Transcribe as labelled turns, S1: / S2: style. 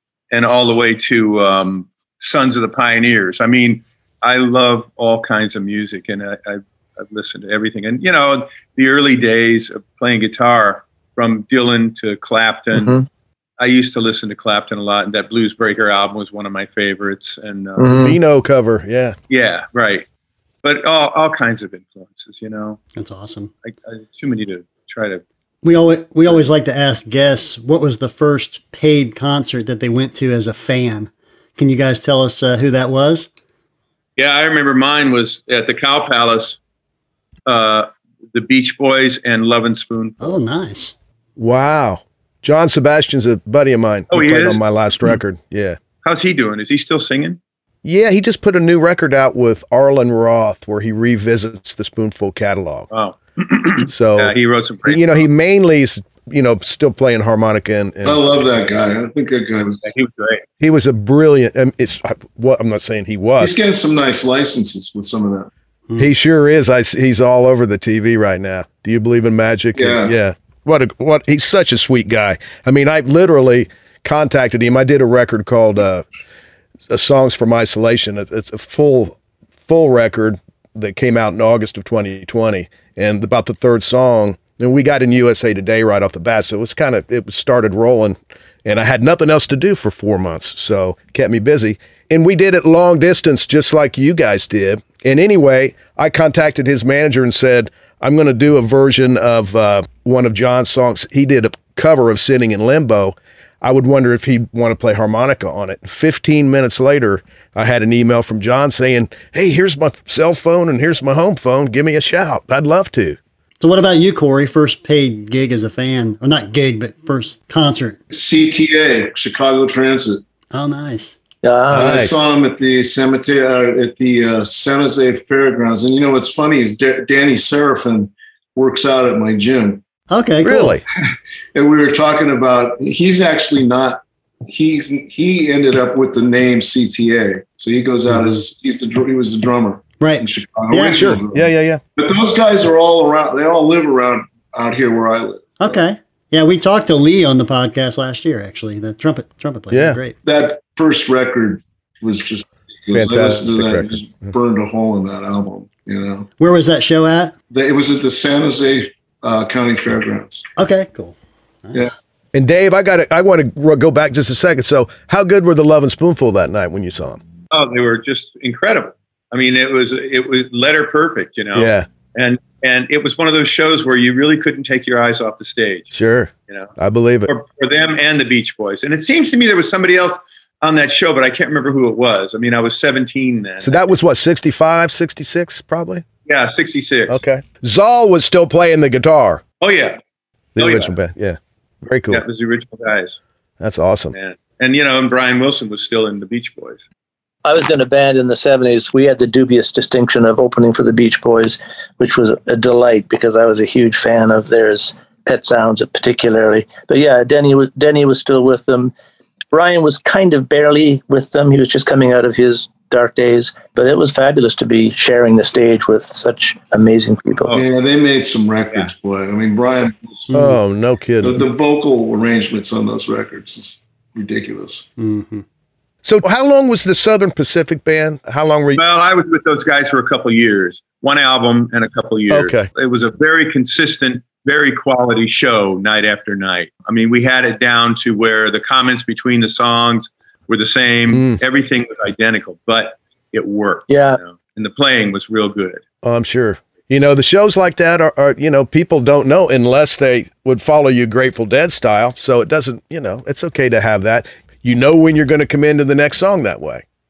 S1: and all the way to um, Sons of the Pioneers. I mean, I love all kinds of music, and I, I've, I've listened to everything. And you know, the early days of playing guitar, from Dylan to Clapton.
S2: Mhm.
S1: I used to listen to Clapton a lot, and that Blues Breaker album was one of my favorites. And uh,
S2: Mhm.
S3: Beano cover. Yeah.
S1: yeah, right. But all, all kinds of influences, you know.
S4: That's awesome.
S1: I, I, too many to try to.
S4: We always we always like to ask guests what was the first paid concert that they went to as a fan. Can you guys tell us uh, who that was?
S1: Yeah, I remember mine was at the Cow Palace, uh, the Beach Boys and Love and Spoon.
S4: Oh, nice.
S3: Wow. John Sebastian's a buddy of mine.
S1: Oh, he
S3: played
S1: is?
S3: on my last record. Yeah.
S1: How's he doing? Is he still singing?
S3: Yeah, he just put a new record out with Arlen Roth where he revisits the Spoonful catalog.
S1: Oh,
S3: So,
S1: yeah, he wrote some great.
S3: you know, he mainly is, you know, still playing harmonica and, and
S5: I love that guy. I think that guy was.
S1: he was great.
S3: he was a brilliant, um, it's what I'm not saying he was.
S5: He's getting some nice licenses with some of that.
S3: He sure is. I, he's all over the TV right now. Do you believe in magic?
S5: Yeah.
S3: Yeah. What a, what, he's such a sweet guy. I mean, I literally contacted him. I did a record called, uh, Songs from Isolation. It's a full, full record that came out in August of 2020. And about the third song, and we got in USA Today right off the bat. So it was kind of, it was started rolling. And I had nothing else to do for four months. So kept me busy. And we did it long distance, just like you guys did. And anyway, I contacted his manager and said, I'm going to do a version of uh, one of John's songs. He did a cover of Sitting in Limbo. I would wonder if he'd want to play harmonica on it. 15 minutes later, I had an email from John saying, Hey, here's my cell phone and here's my home phone. Give me a shout. I'd love to.
S4: So, what about you, Cory? First paid gig as a fan, or not gig, but first concert?
S5: CTA, Chicago Transit.
S4: Oh, nice.
S2: Ah,
S5: I
S3: Nice.
S5: saw him at the cemetery uh, at the uh, San Jose Fairgrounds, and you know what's funny is Da- Danny Seraphine works out at my gym,
S4: Okay, cool.
S3: Really?
S5: and we were talking about he's actually not. He's he ended up with the name CTA, so he goes out as he's the he was the drummer in Chicago.
S4: Yeah,
S3: Sure. Yeah, yeah, yeah.
S5: But those guys are all around. They all live around out here where I live.
S4: Okay. Yeah, we talked to Lee on the podcast last year. Actually, the trumpet trumpet player.
S3: Yeah.
S4: Great.
S5: That first record was just I listened to
S3: Fantastic
S5: that
S3: record.
S5: just burned a hole in that album. You know,
S4: Where was that show at?
S5: It was at the San Jose uh, County Fairgrounds.
S4: Okay, cool. Nice.
S5: Yeah.
S3: And Dave, I got to, I want to go back just a second. So, how good were the Lovin' Spoonful that night when you saw them?
S1: Oh, they were just incredible. I mean, it was it was letter perfect, you know.
S3: Yeah,
S1: And and it was one of those shows where you really couldn't take your eyes off the stage,
S3: sure.
S1: you know,
S3: I believe it.
S1: for, for them and the Beach Boys. And it seems to me there was somebody else on that show, but I can't remember who it was. I mean, I was 17 then.
S3: So that was what, 65, 66 probably?
S1: yeah, 66.
S3: Okay. Zal was still playing the guitar.
S1: Oh yeah,
S3: The
S1: Oh, yeah.
S3: original band. Yeah. Very cool.
S1: yeah, it was the original guys.
S3: That's awesome.
S1: Man. And you know, and Brian Wilson was still in the Beach Boys.
S2: I was in a band in the 70s. We had the dubious distinction of opening for the Beach Boys, which was a delight because I was a huge fan of theirs, Pet Sounds particularly. But yeah, Denny was, Denny was still with them. Ryan was kind of barely with them. He was just coming out of his dark days, but it was fabulous to be sharing the stage with such amazing people.
S1: Oh.
S5: Yeah, they made some records, boy. I mean, Brian,
S3: Oh, no kidding.
S5: the vocal arrangements on those records is ridiculous.
S4: hmm
S3: So, how long was the Southern Pacific band? How long were you?
S1: Well, I was with those guys for a couple years, one album and a couple years.
S3: Okay.
S1: It was a very consistent, very quality show night after night. I mean, we had it down to where the comments between the songs were the same,
S3: Mm.
S1: everything was identical, but it worked.
S2: Yeah.
S1: you know, and the playing was real good.
S3: Oh, I'm sure. You know, the shows like that are, are, you know, people don't know unless they would follow you Grateful Dead style. So it doesn't, you know, it's okay to have that. You know when you're going to come into the next song that way.